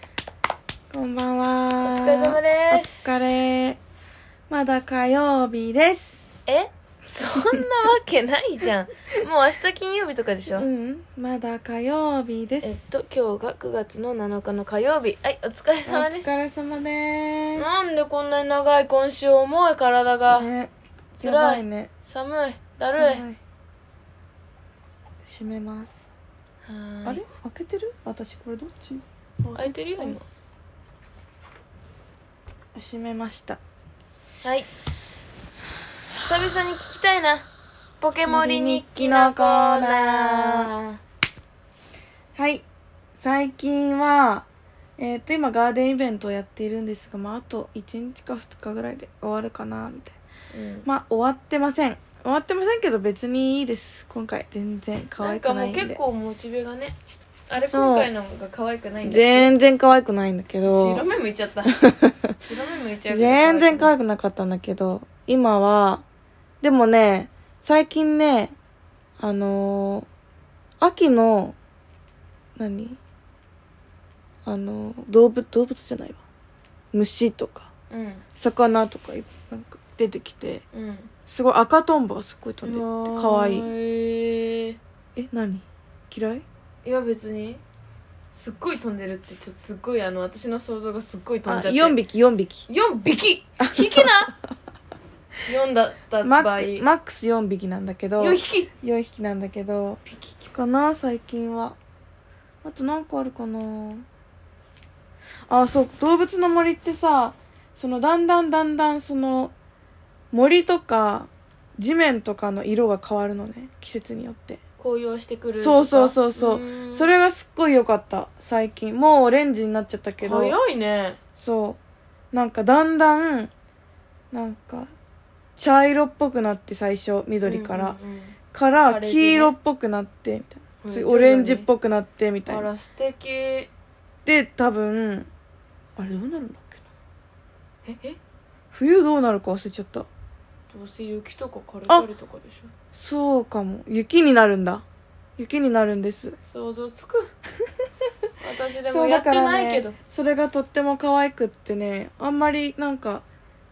こんばんおは。疲れ様ですお疲れ。まだ火曜日です。えそんなわけないじゃ んもう明日金曜日とかでしうょ、ん、まだ火曜日でえっす。と今日が9月の7日の火曜日はいお疲れお様です疲れ様でなんでこんなに長い今週重い体が、す。ね、辛いやばいね。寒いだるい辛い。閉めます。はーいあれ開けてる私これどっち開いてるよ今閉めました。はい久々に聞きたいなポケモリ日記のコーナーはい。最近は、えっ、と、今、ガーデンイベントをやっているんですが、まあ、あと1日か2日ぐらいで終わるかな、みたいな。うんまあ、終わってません。終わってませんけど、別にいいです。今回、全然可愛くないんんかで。もう結構モチベがねあれそう今回のが可愛くないんだけ全然可愛くないんだけど白ど、目向いちゃった 白目向いちゃうけど全然可可愛愛くなかったんだけど、今は、でもね、最近ね、あのー秋の、何あのー動物、動物じゃないわ。虫とか。くない魚とかいなんか出てきてうんうんすごい赤トンボがすっごい飛んでうわってーかわいいへーえ何嫌いいや別にすっごい飛んでるってちょっとすっごいあの私の想像がすっごい飛んあじゃって4匹4匹4匹引き な4だった場マ合ックマックス4匹なんだけど4匹4匹なんだけどピキキかな最近はあと何個あるかなあそう動物の森ってさそのだんだんだんだんその森とか地面とかの色が変わるのね季節によって紅葉してくるそうそうそうそうーんそれがすっごい良かった最近もうオレンジになっちゃったけど早いねそうなんかだんだんなんか茶色っぽくなって最初緑から、うんうんうんか枯られてね黄色っぽくなってみたいな、次うんオレンジっぽくなってみたいあなら素敵えで多分あれどうなるんだっけなえ冬どうなるか忘れちゃったどうせ雪とか枯れたりとかでしょそうかも雪になるんだ雪になるんです想像つ く私でそもうやだってからないけど、ね、それがとっても可愛くってねあんまりなんか